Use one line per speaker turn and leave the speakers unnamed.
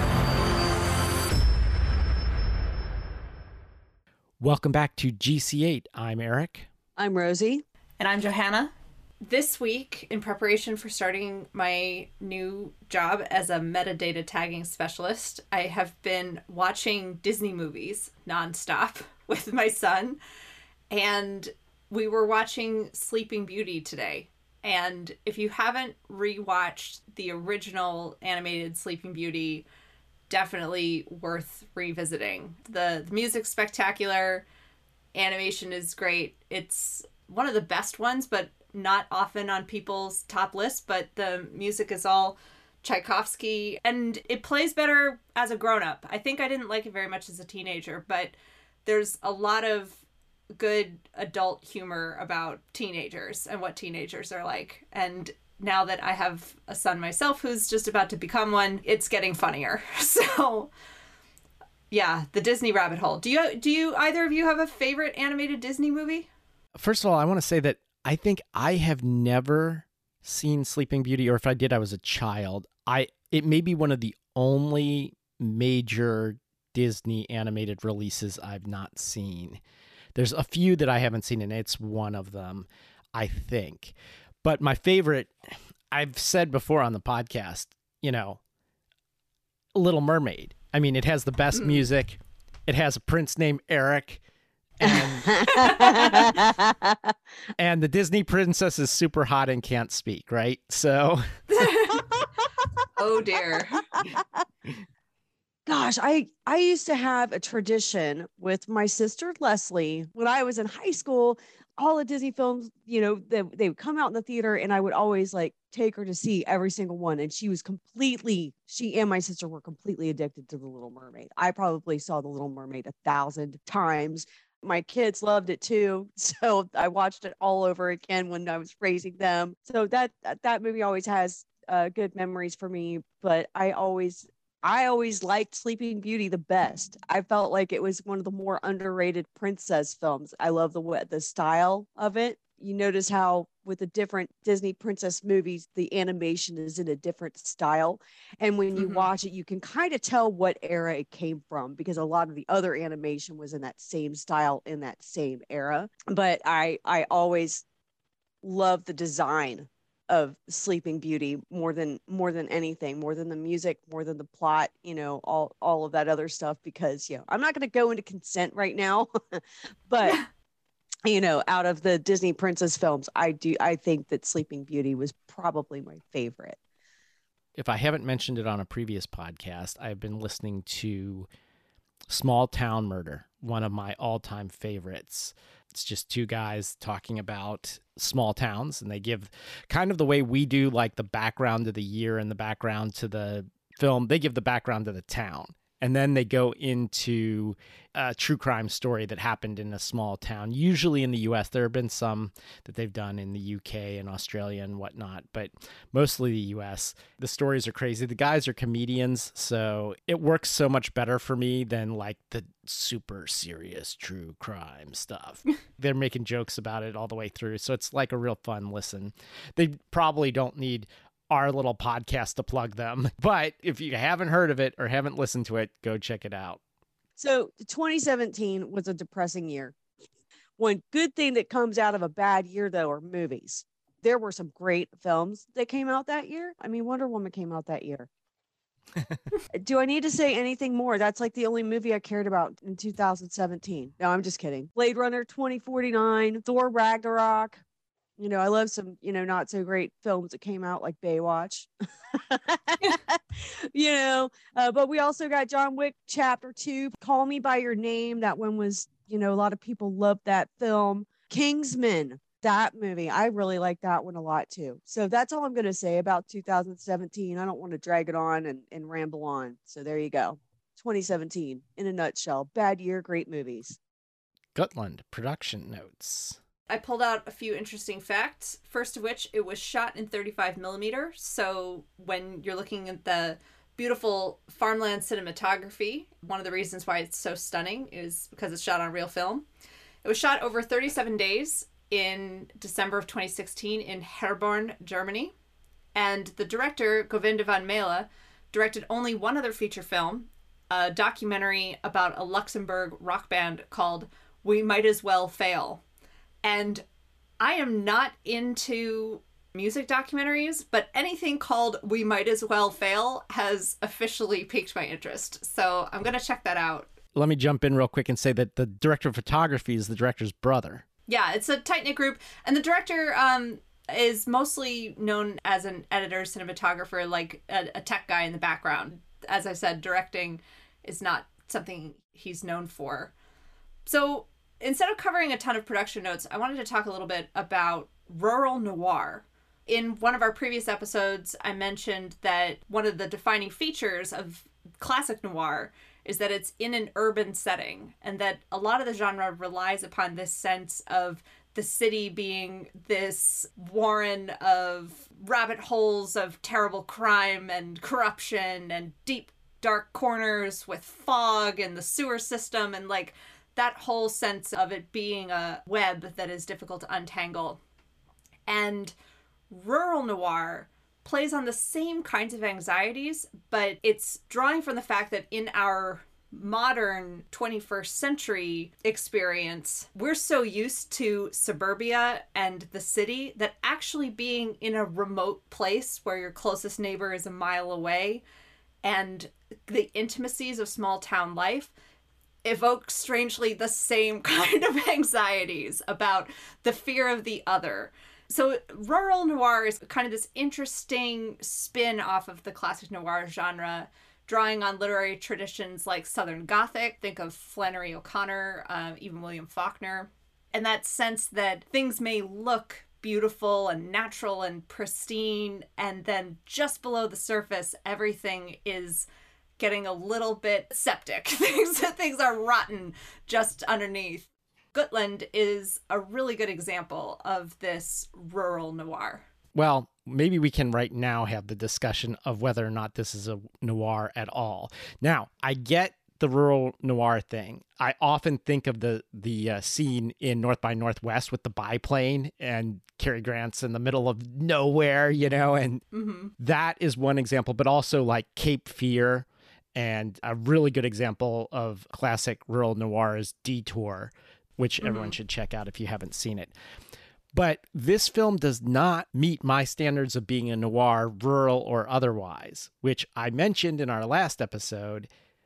Welcome back to GC8. I'm Eric.
I'm Rosie.
And I'm Johanna. This week, in preparation for starting my new job as a metadata tagging specialist, I have been watching Disney movies nonstop with my son. And we were watching Sleeping Beauty today. And if you haven't rewatched the original animated Sleeping Beauty, definitely worth revisiting. The, the music's spectacular, animation is great. It's one of the best ones, but not often on people's top list. But the music is all Tchaikovsky, and it plays better as a grown up. I think I didn't like it very much as a teenager, but there's a lot of good adult humor about teenagers and what teenagers are like. And now that I have a son myself who's just about to become one, it's getting funnier. So yeah, the Disney rabbit hole. Do you do you either of you have a favorite animated Disney movie?
First of all, I want to say that I think I have never seen Sleeping Beauty, or if I did, I was a child. I it may be one of the only major Disney animated releases I've not seen. There's a few that I haven't seen, and it's one of them, I think. But my favorite, I've said before on the podcast, you know, Little Mermaid. I mean, it has the best mm. music. It has a prince named Eric, and and the Disney princess is super hot and can't speak, right? So
Oh dear.
Gosh, I I used to have a tradition with my sister Leslie when I was in high school. All the Disney films, you know, they, they would come out in the theater, and I would always like take her to see every single one. And she was completely, she and my sister were completely addicted to The Little Mermaid. I probably saw The Little Mermaid a thousand times. My kids loved it too, so I watched it all over again when I was raising them. So that that, movie always has uh, good memories for me. But I always I always liked Sleeping Beauty the best. I felt like it was one of the more underrated princess films. I love the wa- the style of it. You notice how with the different Disney princess movies, the animation is in a different style, and when you
Mhm.
watch it, you can kind of tell what era it came from because a lot of the other animation was in that same style in that same era. But I I always love the design of Sleeping Beauty more than more than anything, more than the music, more than the plot, you know, all all of that other stuff. Because you know, I'm not going to go into consent right now, but you know, out of the Disney princess films, I do I think that Sleeping Beauty was probably my favorite.
if I haven't mentioned it on a previous podcast, I've been listening to Small Town Murder, one of my all time favorites. It's just two guys talking about small towns, and they give kind of the way we do, like the background of the year and the background to the film. They give the background to the town. And then they go into a true crime story that happened in a small town, usually in the US. There have been some that they've done in the UK and Australia and whatnot, but mostly the US. The stories are crazy. The guys are comedians, so it works so much better for me than like the super serious true crime stuff. They're making jokes about it all the way through, so it's like a real fun listen. They probably don't need our little podcast to plug them, but if you haven't heard of it or haven't listened to it, go check it out.
So 2017 was a depressing year. One good thing that comes out of a bad year, though, are movies. There were some great films that came out that year. I mean, Wonder Woman came out that year. Do I need to say anything more? That's like the only movie I cared about in 2017. No, I'm just kidding. Blade Runner 2049, Thor Ragnarok. You know, I love some, you know, not so great films that came out like Baywatch. you know, uh, but we also got John Wick Chapter Two, Call Me by Your Name. That one was, you know, a lot of people loved that film. Kingsman, that movie, I really like that one a lot too. So that's all I'm going to say about 2017. I don't want to drag it on and, and ramble on. So there you go. 2017 in a nutshell. Bad year, great movies.
Gutland production notes.
I pulled out a few interesting facts. First of which, it was shot in 35 millimeter. So when you're looking at the beautiful farmland cinematography, one of the reasons why it's so stunning is because it's shot on real film. It was shot over 37 days in December of 2016 in Herborn, Germany. And the director, Govinda Van Maele, directed only one other feature film, a documentary about a Luxembourg rock band called We Might As Well Fail. And I am not into music documentaries, but anything called We Might As Well Fail has officially piqued my interest. So I'm going to check that out.
Let me jump in real quick and say that the director of photography is the director's brother.
Yeah, it's a tight knit group. And the director um, is mostly known as an editor, cinematographer, like a, a tech guy in the background. As I said, directing is not something he's known for. So instead of covering a ton of production notes, I wanted to talk a little bit about rural noir. In one of our previous episodes, I mentioned that one of the defining features of classic noir is that it's in an urban setting and that a lot of the genre relies upon this sense of the city being this warren of rabbit holes of terrible crime and corruption and deep dark corners with fog and the sewer system and like that whole sense of it being a web that is difficult to untangle. And rural noir plays on the same kinds of anxieties, but it's drawing from the fact that in our modern 21st century experience, we're so used to suburbia and the city that actually being in a remote place where your closest neighbor is a mile away and the intimacies of small town life evokes strangely the same kind of anxieties about the fear of the other. So, rural noir is kind of this interesting spin off of the classic noir genre, drawing on literary traditions like Southern Gothic. Think of Flannery O'Connor, um, even William Faulkner. And that sense that things may look beautiful and natural and pristine, and then just below the surface, everything is getting a little bit septic. things things are rotten just underneath. Gutland is a really good example of this rural noir.
Well, maybe we can right now have the discussion of whether or not this is a noir at all. Now, I get the rural noir thing. I often think of the the uh, scene in North by Northwest with the biplane and Cary Grant's in the middle of nowhere, you know, and mm-hmm. that is one example. But also like Cape Fear, and a really good example of classic rural noir is Detour, which mm-hmm. everyone should check out if you haven't seen it. But this film does not meet my standards of being a noir, rural or otherwise, which I mentioned in our last episode.